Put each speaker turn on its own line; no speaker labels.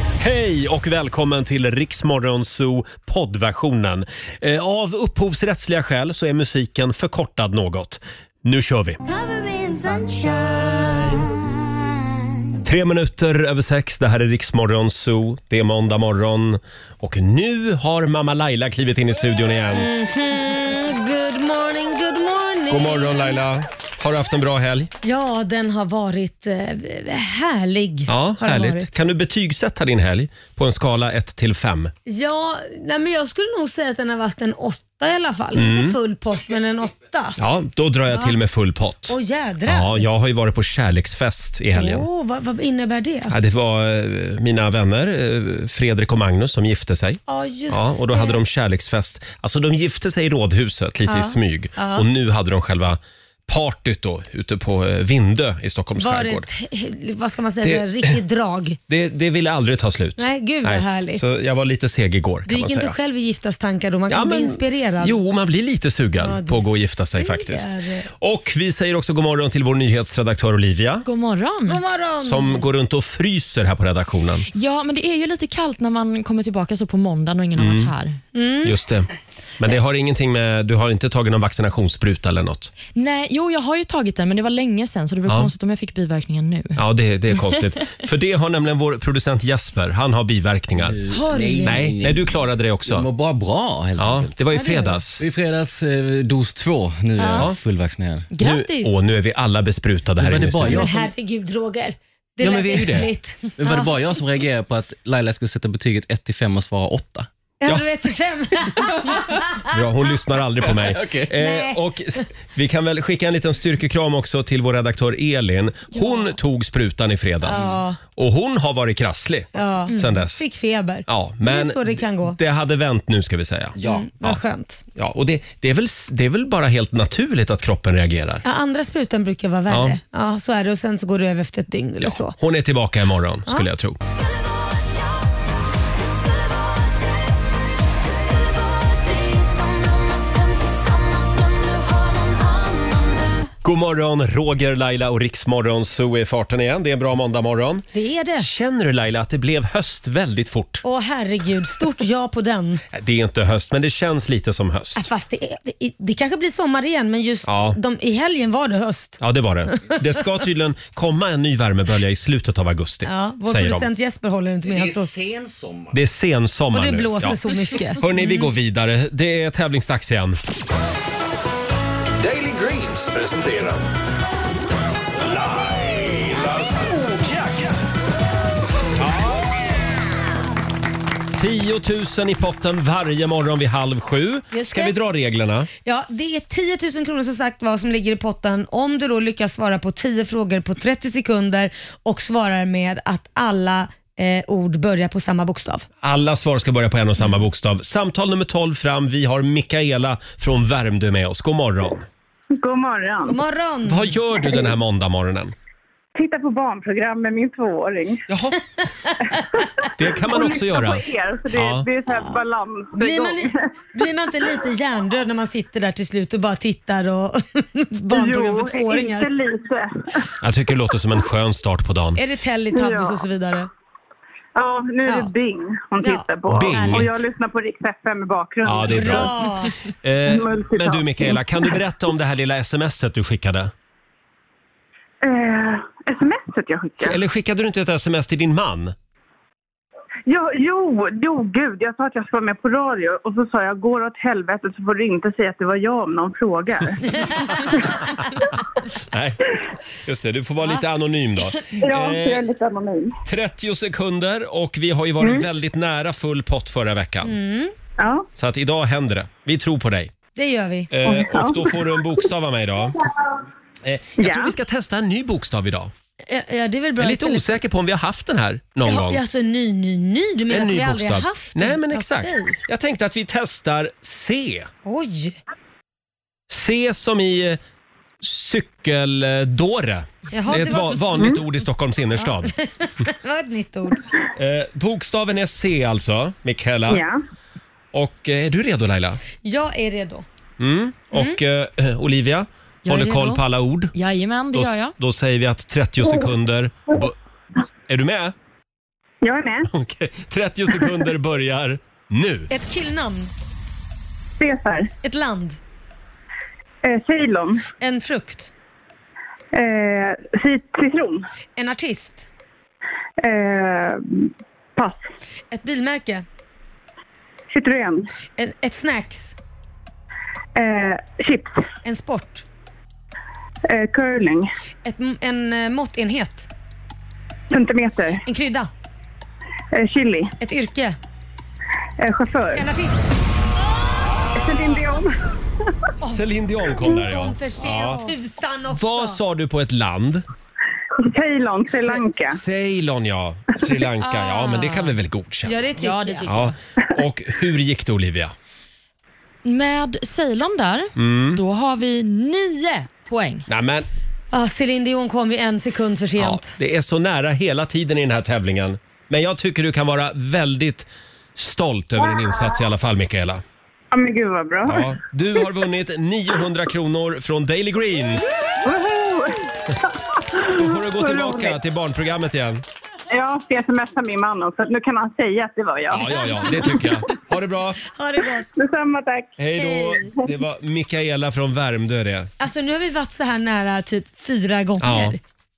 Hej och välkommen till Riksmorgon Zoo poddversionen. Eh, Av upphovsrättsliga skäl så är musiken förkortad något. Nu kör vi!
Cover me in sunshine.
Tre minuter över sex, det här är Riksmorgon Zoo. Det är måndag morgon och nu har mamma Laila klivit in i studion igen.
Mhm. Good morning, good morning.
God morgon Laila! Har du haft en bra helg?
Ja, den har varit eh, härlig.
Ja,
har den
härligt.
varit.
Kan du betygsätta din helg på en skala 1 till 5?
Ja, nej, men jag skulle nog säga att den har varit en åtta i alla fall. Inte full pott, men en åtta.
Mm. Ja, då drar jag till med full pott.
Åh jädrar.
Ja, jag har ju varit på kärleksfest i helgen.
Åh, vad, vad innebär det?
Ja, det var eh, mina vänner eh, Fredrik och Magnus som gifte sig.
Ja, just
Ja, och då hade
det.
de kärleksfest. Alltså de gifte sig i rådhuset lite i
Ja.
smyg
Ja.
och nu hade de själva partyt då ute på eh, Vindö i Stockholms
Var det
skärgård.
ett, he- vad ska man säga,
Det-
det... här, riktigt drag?
Det, det ville aldrig ta slut.
Nej, gud vad härligt.
Så jag var lite seg igår
Du
kan man
gick inte
säga.
själv i giftas tankar då? Man kan
Ja,
bli
men-
inspirerad.
Jo, man blir lite sugen
Ja, du
på att gå och gifta sig
ser.
faktiskt. Och vi säger också god morgon till vår nyhetsredaktör
Mm.
Olivia
God morgon.
God morgon!
som går runt och fryser här på redaktionen.
Ja, men det är ju lite kallt när man kommer tillbaka så på måndagen och ingen har
Mm.
varit här.
Just det. Men det har ingenting med, du har inte tagit någon vaccinationsspruta eller något?
Nej, jo, jag har ju tagit den, men det var länge sedan så det blir
Ja.
konstigt om jag fick biverkningen nu.
Ja, det, det är konstigt. För det har nämligen vår producent Jesper, han har biverkningar.
Mm.
Har du-
Nej, nej du klarade det
Jag
också.
mår bara bra helt
Ja,
enkelt.
det var i fredags.
Det är fredags eh, dos två. Nu är
Ja.
jag fullvaccinerad.
Nu,
Grattis!
åh, nu är vi alla besprutade här
Men
inne i
det var
studion.
jag.
Men
som-
herregud Roger. Det
Ja, men
lät
vi är ju det.
äckligt.
Men var det bara jag som reagerade på att Laila skulle sätta betyget 1 till 5 och svara 8?
Ja. du vet, fem.
Bra, hon lyssnar aldrig på mig.
Okej.
eh, och vi kan väl skicka en liten styrkekram också till vår redaktör Elin. Hon tog sprutan i fredags
Ja.
och hon har varit krasslig
Ja.
sen dess.
Fick feber.
Ja, men
Det är så det kan gå.
det hade vänt nu ska vi säga.
Ja.
Vad skönt.
Ja, och det, det, är väl, det är väl bara helt naturligt att kroppen reagerar.
Ja, andra sprutan brukar vara värre. Ja. så är det. Och Sen så går det över efter ett dygn eller så.
Hon är tillbaka imorgon skulle jag tro. God morgon, Roger, Laila och Riksmorgon. Så är farten igen. Det är en bra måndagmorgon.
Det är det.
Känner du Laila att det blev höst väldigt fort?
Åh herregud, stort ja på den.
Det är inte höst, men det känns lite som höst.
Äh, Fast det, är, det, det kanske blir sommar igen, men just
Ja.
de, i helgen var det höst.
Ja, det var det. Det ska tydligen komma en ny värmebölja i slutet av augusti,
Ja, vår
säger de.
producent Jesper håller inte med. Och
Det är sensommar
det
nu.
blåser så mycket.
Hörni, vi går vidare. Det är tävlingsdags igen.
Daily Greens presenterar Lailas ordjakt.
10 000 i potten varje morgon vid halv sju.
Just
Ska
det.
vi dra reglerna?
Ja, det är 10 000 kronor som sagt vad som ligger i potten om du då lyckas svara på 10 frågor på 30 sekunder och svarar med att alla eh, ord börjar på samma bokstav.
Alla svar ska börja på en och samma bokstav. Samtal nummer 12 fram. Vi har Mikaela från Värmdö med oss. God morgon.
God morgon.
God morgon!
Vad gör du den här måndagmorgonen?
Titta på barnprogram med min tvååring.
Jaha. Det kan man också göra.
på er, så det,
Ja.
det är så här balans.
Blir man, blir man inte lite hjärndöd när man sitter där till slut och bara tittar och barnprogram för
Jo, inte
tvååringar?
lite.
Jag tycker det låter som en skön start på dagen.
Är det Teletubbies
Ja.
och så vidare?
Ja, nu är
Ja.
det Bing hon
Ja.
tittar på.
Bing.
Och jag lyssnar på Rix FM i bakgrunden.
Ja, det är bra.
Bra!
Eh, men du Mikaela, kan du berätta om det här lilla smset du skickade?
Eh, Smset jag skickar.
Eller skickade du inte ett sms till din man?
Jo, jo, jo, gud, jag sa att jag skulle vara med på radio och så sa jag går åt helvete så får du inte säga att det var jag om någon frågar.
Nej, just det. Du får vara lite anonym då.
ja,
Eh,
jag är lite anonym.
30 sekunder och vi har ju varit väldigt nära full pott förra veckan.
Ja.
Så att idag händer det. Vi tror på dig.
Det gör vi.
Eh, och då får du en bokstav av mig idag. Eh, jag
Ja.
tror vi ska testa en ny bokstav idag.
Ja, ja, det är väl bra.
Jag är lite
Istället-
osäker på om vi har haft den här någon gång.
Ja, alltså ny, ny, ny. Du menar
En
att
ny
vi aldrig har
bokstav.
haft
Nej,
den?
men exakt.
Okej.
Jag tänkte att vi testar C.
Oj!
C som i eh, cykeldåre.
Jaha,
det är
det
ett va-
var-
vanligt ord i Stockholms innerstad.
Det var ett nytt ord.
Eh, bokstaven är C alltså, Mikaela.
ja.
Och eh, är du redo Laila?
Jag är redo.
Mm. Och eh, Olivia,
Jag är
håller koll
redo.
på alla ord.
Jajamän, det
Då,
gör jag.
Mm.
då säger vi att 30 sekunder... bo- Är du med?
Jag är med.
Okej, 30 sekunder börjar nu.
Ett killnamn,
Cesar.
ett land,
Eh, Ceylon.
en frukt,
Eh, cit- citron.
en artist,
Eh, pass.
ett bilmärke,
Citroën.
en, ett snacks,
Eh, chips.
en sport,
Eh, curling.
ett, m- en eh, måttenhet,
Centimeter.
en krydda,
Eh, chili.
ett yrke,
Eh, chaufför.
en artist.
Celine Dion.
Céline Dion kom där ja.
Kom för sent,
ja.
tusan också.
Vad sa du på ett land?
Ceylon. Sri Lanka.
Ceylon ja. Sri Lanka, ja men det kan vi väl godkänna.
Ja, det tycker
Ja, det
jag.
tycker
Ja. Och hur gick det Olivia?
Med Ceylon där,
Mm.
då har vi nio poäng.
Nej, men,
Ah, Céline Dion kom ju en sekund för
ja,
sent.
det är så nära hela tiden i den här tävlingen. Men jag tycker du kan vara väldigt stolt över din insats i alla fall Mikaela.
Ja, men gud vad bra.
Ja, du har vunnit 900 kronor från Daily Greens.
Woho!
Då får du gå
Så
tillbaka
roligt.
till barnprogrammet igen.
Jag ska smsa min man också. Nu kan han säga att det var jag.
Ja, ja, ja, det tycker jag. Ha det bra.
Ha det gott.
Detsamma, tack.
Hej då. Det var Mikaela från Värmdö det.
Alltså nu har vi varit så här nära typ fyra gånger.